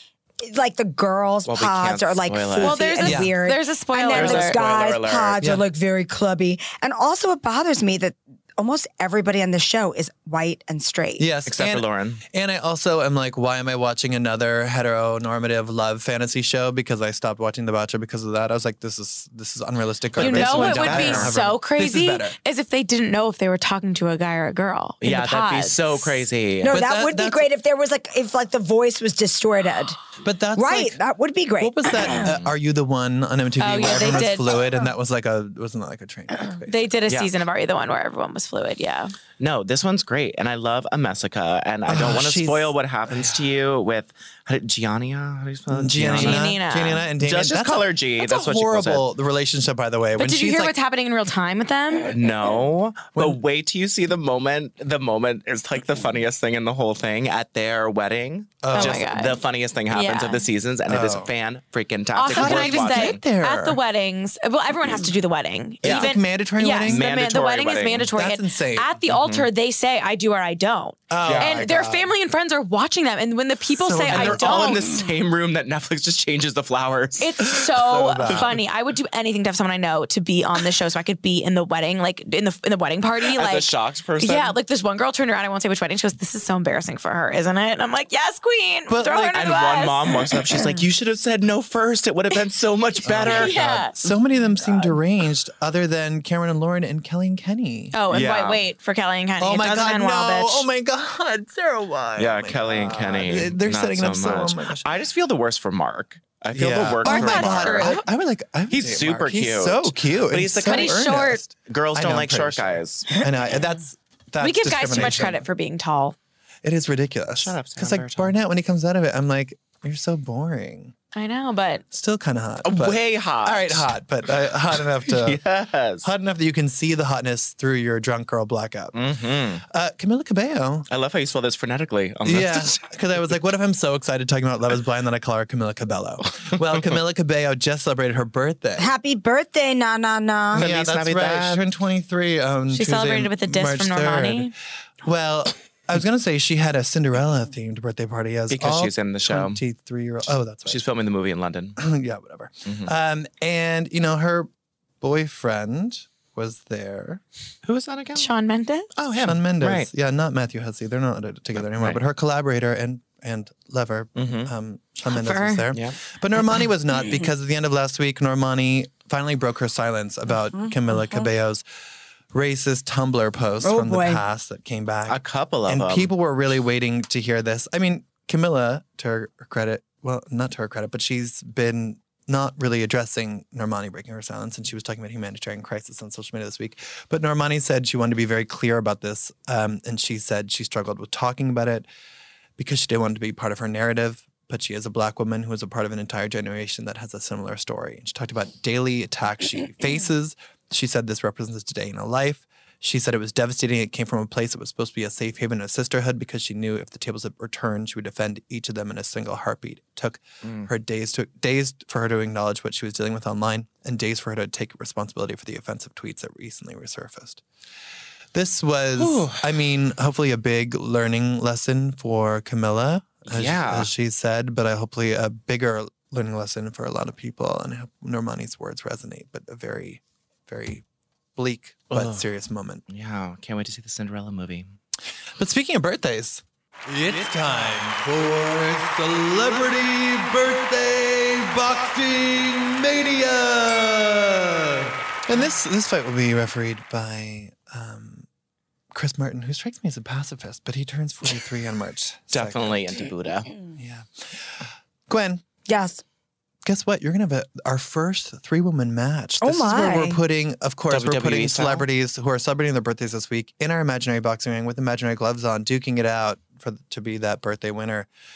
Like the girls' Well, we pods can't are like spoil it. foofy well, there's and a Yeah. weird. there's a spoiler. and then There's the a alert. spoiler guys' alert. pods Yeah. are like very clubby. And also, it bothers me that almost everybody on the show is white and straight. Yes, Except and- for Lauren. And I also am like, why am I watching another heteronormative love fantasy show? Because I stopped watching The Bachelor because of that. I was like, this is this is unrealistic you garbage. know I what don't would be have room. so This is crazy better. is if they didn't know if they were talking to a guy or a girl. in Yeah, the that'd be pods. so crazy. No, But that, that- would be that's- great if there was like if like the voice was distorted. But that's right, like- that would be great. what was that? uh, Are you the one on MTV Oh, where yeah, they everyone was did. fluid? And that was like a wasn't that like a train? wreck, basically? They did a Yeah. season of Are You the One where everyone was fluid. Yeah. No, this one's great, and I love a Messica, and I Oh, don't want to she's- spoil what happens to you with how do- Giannia. How do you spell it? Giannina, Giannina. Giannina and Damien. Just, just That's call a- her G. That's, That's, a what she calls it. horrible relationship, by the way. But did you hear what's happening in real time with Uh, them? No, but wait till you see the moment. The moment is like the funniest thing in the whole thing at their wedding. Oh. my just God. the funniest thing happens Yeah. of the seasons, and it is Oh. fan freaking Also, tastic. can I worth just say watching. Get there. at the weddings? Well, everyone has to do the wedding. Yeah. It's like mandatory yes, wedding? The, man- the Mandatory wedding, wedding. is mandatory, That's That's insane. Mm-hmm. At the altar, they say, I do or I don't. Oh and my their God. family and friends are watching them. And when the people So say, bad. and I they're don't, all in the same room that Netflix just changes the flowers. It's so, So bad. funny. I would do anything to have someone I know to be on the show so I could be in the wedding, like in the in the wedding party. As like a shocked person. Yeah, like this one girl turned around, I won't say which wedding. She goes, This is so embarrassing for her, isn't it? And I'm like, Yes, Queen. But, throw like- her under and the one bus." mom walks up, she's like, You should have said no first. It would have been so much better. Yeah. So many of them seem deranged, other than Cameron and Lauren and Kelly and Kenny. Oh, and Yeah. wait, wait for Kelly and Kenny. Oh it my doesn't god, end no! well, bitch. Oh my god, Sarah Oh Why? Yeah, Kelly and Kenny. They're not setting it so up so much. oh my gosh. I just feel the worst for Mark. I feel the worst Oh my for Mark's Mark. god, true. I, I would like. I would He's date super Mark. cute. He's so cute. But he's and so the kind- But he's short. earnest. Girls I don't know, like I'm pretty short sure. guys. And I, that's that's we give guys too much discrimination. credit for being tall. It is ridiculous. Shut up, Sam Because like Burton. Barnett, when he comes out of it, I'm like, you're so boring. I know, but Still kind of hot. but- Oh, Way hot. All right, hot, but uh, hot enough to yes. hot enough that you can see the hotness through your drunk girl blackout. hmm Uh, Camila Cabello. I love how you spell this phonetically. On Yeah, this. because I was like, what if I'm so excited talking about Love is Blind that I call her Camila Cabello? Well, Camila Cabello just celebrated her birthday. Happy birthday, na na na. yeah, Feliz that's right. Navidad. She turned 23 on she Tuesday, celebrated with a disc March from 3rd. Normani. Well, I was going to say she had a Cinderella themed birthday party as Because all she's in the show. 23 year old. Oh, that's right. She's filming the movie in London. yeah, whatever. Mhm. Um, and you know, her boyfriend was there. Who is that again? Sean Mendes. Oh, him. Sean Mendes. Right. Yeah, not Matthew Hussey. They're not together anymore. Right. But her collaborator and and lover, Mhm. um, Sean Mendes Lover. was there. Yeah. But Normani was not because at the end of last week, Normani finally broke her silence about Mm-hmm. Camila Cabello's racist Tumblr posts Oh, from boy. the past that came back. A couple of and them. people were really waiting to hear this. I mean, Camilla, to her credit, well, not to her credit, but she's been not really addressing Normani breaking her silence, and she was talking about humanitarian crisis on social media this week. But Normani said she wanted to be very clear about this, um, and she said she struggled with talking about it because she didn't want it to be part of her narrative. But she is a black woman who is a part of an entire generation that has a similar story. And she talked about daily attacks she faces. She said this represents today in her life. She said it was devastating. It came from a place that was supposed to be a safe haven and a sisterhood because she knew if the tables had returned, she would defend each of them in a single heartbeat. It took Mm. her days to days for her to acknowledge what she was dealing with online and days for her to take responsibility for the offensive tweets that recently resurfaced. This was, Whew. I mean, hopefully a big learning lesson for Camilla, as, Yeah. as she said, but I hopefully a bigger learning lesson for a lot of people. And I hope Normani's words resonate, but a very, very bleak but Ugh. serious moment. Yeah. Can't wait to see the Cinderella movie. But speaking of birthdays, it's time for celebrity birthday boxing mania. And this this fight will be refereed by um, Chris Martin, who strikes me as a pacifist, but he turns 43 on March. 2nd. Definitely into Buddha. Yeah. Gwen, Yes. guess what? You're gonna have a, our first three woman match. Oh This is where we're my. E putting, of course, we're WWE putting style? celebrities who are celebrating their birthdays this week in our imaginary boxing ring with imaginary gloves on, duking it out for to be that birthday winner.